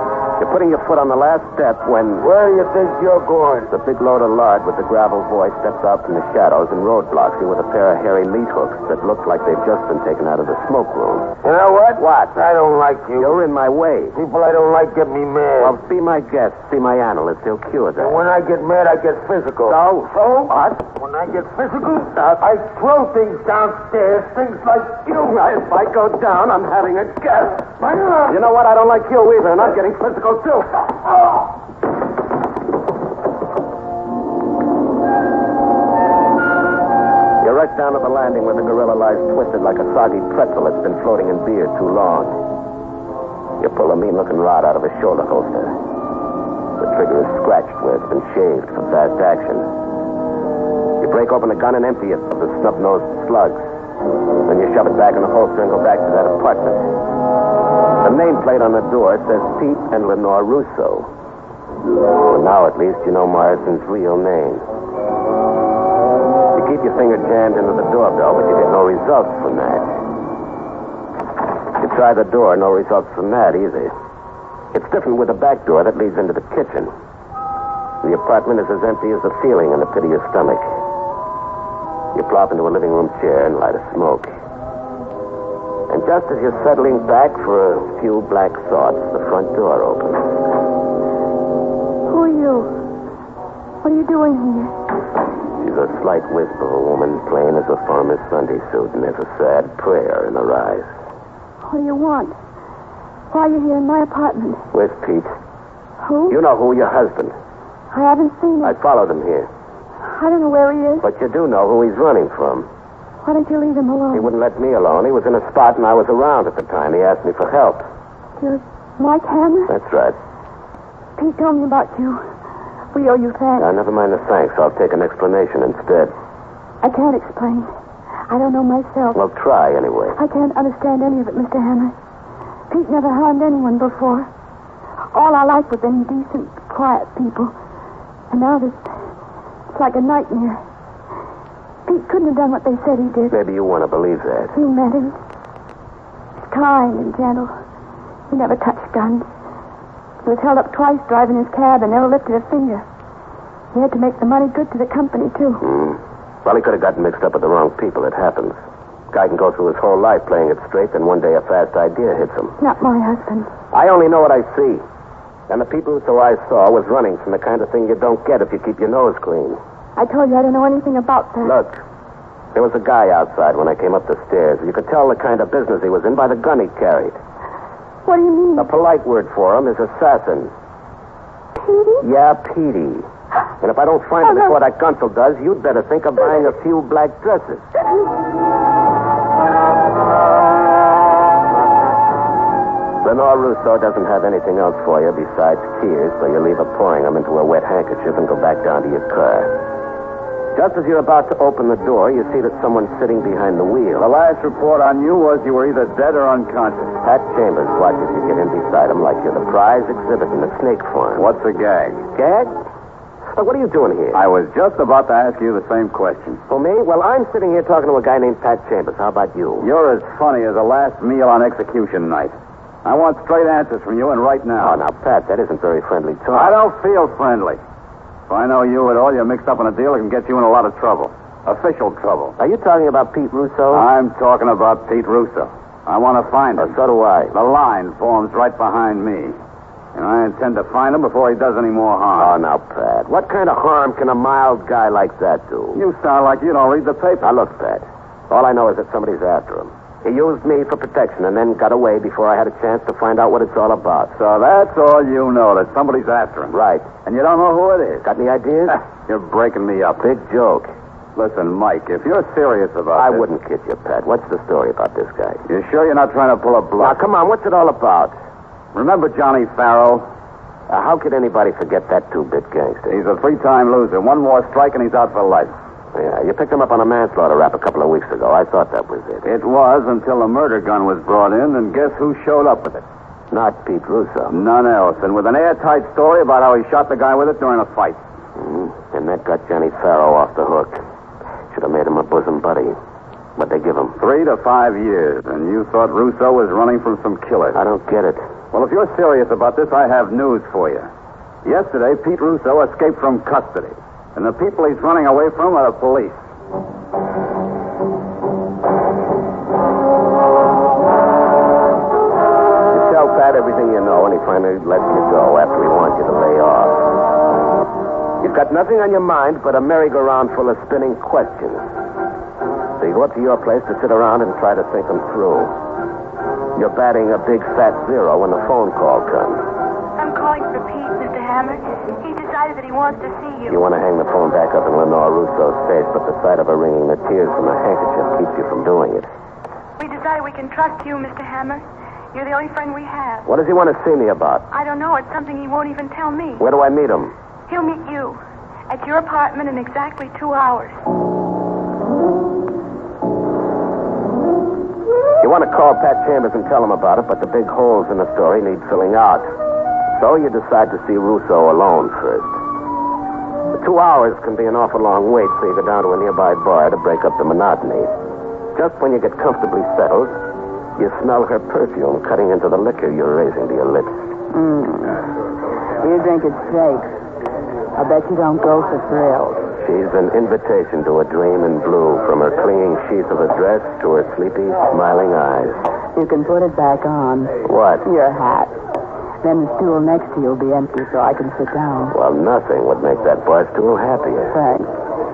You're putting your foot on the last step when. Where do you think you're going? The big load of lard with the gravel boy steps out from the shadows and roadblocks you with a pair of hairy meat hooks that look like they've just been taken out of the smoke room. You know what? What? I don't like you. You're in my way. People I don't like get me Well, mad. be my guest. Be my analyst. He'll cure that. and when I get mad, I get physical. So? So? What? When I get physical, I throw things downstairs, things like you. If I go down, I'm having a guest. My love. You know what? I don't like you either, and I'm getting physical, too. You're right down at the landing where the gorilla lies twisted like a soggy pretzel that's been floating in beer too long. You pull a mean looking rod out of his shoulder holster. The trigger is scratched where it's been shaved for fast action. You break open the gun and empty it of the snub nosed slugs. Then you shove it back in the holster and go back to that apartment. The nameplate on the door says Pete and Lenore Russo. Well, now at least you know Morrison's real name. You keep your finger jammed into the doorbell, but you get no results from that. You try the door, no results from that either. It's different with the back door that leads into the kitchen. The apartment is as empty as the feeling in the pit of your stomach. You plop into a living room chair and light a smoke. And just as you're settling back for a few black thoughts, the front door opens. Who are you? What are you doing here? She's a slight wisp of a woman, plain as a farmer's Sunday suit, and there's a sad prayer in her eyes. What do you want? Why are you here in my apartment? Where's Pete? who? You know who, your husband. I haven't seen him. I followed him here. I don't know where he is. But you do know who he's running from. Why don't you leave him He alone? wouldn't let me alone. He was in a spot and I was around at the time. He asked me for help. You're Mike Hammer? That's right. Pete told me about you. We owe you thanks. Now, Uh, never mind the thanks. I'll take an explanation instead. I can't explain. I don't know myself. Well, try anyway. I can't understand any of it, Mr. Hammer. Pete never harmed anyone before. All our life we've been decent, quiet people. And now this. It's like a nightmare. Pete couldn't have done what they said he did. Maybe you want to believe that. You met him. He's kind and gentle. He never touched guns. He was held up twice driving his cab and never lifted a finger. He had to make the money good to the company, too. Hmm. Well, he could have gotten mixed up with the wrong people. It happens. Guy can go through his whole life playing it straight, then one day a fast idea hits him. Not my husband. I only know what I see. And the people who I saw was running from the kind of thing you don't get if you keep your nose clean. I told you I don't know anything about that. Look, there was a guy outside when I came up the stairs. You could tell the kind of business he was in by the gun he carried. What do you mean? A polite word for him is assassin. Petey? Yeah, Petey. And if I don't find him before that consul does, you'd better think of buying a few black dresses. Lenore Rousseau doesn't have anything else for you besides tears, so you leave her pouring them into a wet handkerchief and go back down to your car. Just as you're about to open the door, you see that someone's sitting behind the wheel. The last report on you was you were either dead or unconscious. Pat Chambers watches you get in beside him like you're the prize exhibit in the snake farm. What's the gag? Gag? Look, what are you doing here? I was just about to ask you the same question. For me? Well, I'm sitting here talking to a guy named Pat Chambers. How about you? You're as funny as a last meal on execution night. I want straight answers from you, and right Oh, now. now, Pat, that isn't very friendly talk. I don't feel friendly. If I know you at all, you're mixed up in a deal that can get you in a lot of trouble. Official trouble. Are you talking about Pete Russo? I'm talking about Pete Russo. I want to find Oh, him. so do I. The line forms right behind me. And I intend to find him before he does any more Oh, harm. now, Pat, what kind of harm can a mild guy like that do? You sound like you don't read the paper. Now, Uh, look, Pat, all I know is that somebody's after him. He used me for protection and then got away before I had a chance to find out what it's all about. So that's all you know, that somebody's after him. Right. And you don't know who it is. Got any ideas? You're breaking me up. Big joke. Listen, Mike, if you're serious about I this, wouldn't kid you, Pat. What's the story about this guy? You sure you're not trying to pull a Now, bluff? come on, what's it all about? Remember Johnny Farrow? Uh, how could anybody forget that two-bit gangster? He's a three-time loser. One more strike and he's out for life. Yeah, you picked him up on a manslaughter rap a couple of weeks ago. I thought that was it. It was until the murder gun was brought in, and guess who showed up with it? Not Pete Russo. None else. And with an airtight story about how he shot the guy with it during a fight. Mm. And that got Johnny Farrow off the hook. Should have made him a bosom buddy. What'd they give him? Three to five years, and you thought Russo was running from some killer. I don't get it. Well, if you're serious about this, I have news for you. Yesterday, Pete Russo escaped from custody, and the people he's running away from are the police. You tell Pat everything you know, and he finally lets you go after he wants you to lay off. You've got nothing on your mind but a merry-go-round full of spinning questions. So you go up to your place to sit around and try to think them through. You're batting a big fat zero when the phone call comes. I'm calling for Pete, Mr. Hammer. He decided that he wants to see You you. want to hang the phone back up in Lenore Russo's face, but the sight of her wringing the tears from her handkerchief keeps you from doing it. We decided we can trust you, Mr. Hammer. You're the only friend we have. What does he want to see me about? I don't know. It's something he won't even tell me. Where do I meet him? He'll meet you at your apartment in exactly two hours. You want to call Pat Chambers and tell him about it, but the big holes in the story need filling out. So you decide to see Russo alone first. The two hours can be an awful long wait, so you go down to a nearby bar to break up the monotony. Just when you get comfortably settled, you smell her perfume cutting into the liquor you're raising to your lips. Mm. You think it's fake. I bet you don't go for thrills. She's an invitation to a dream in blue, from her clinging sheath of a dress to her sleepy, smiling eyes. You can put it back on. What? Your hat. Then the stool next to you will be empty so I can sit down. Well, nothing would make that bar stool happier. Thanks.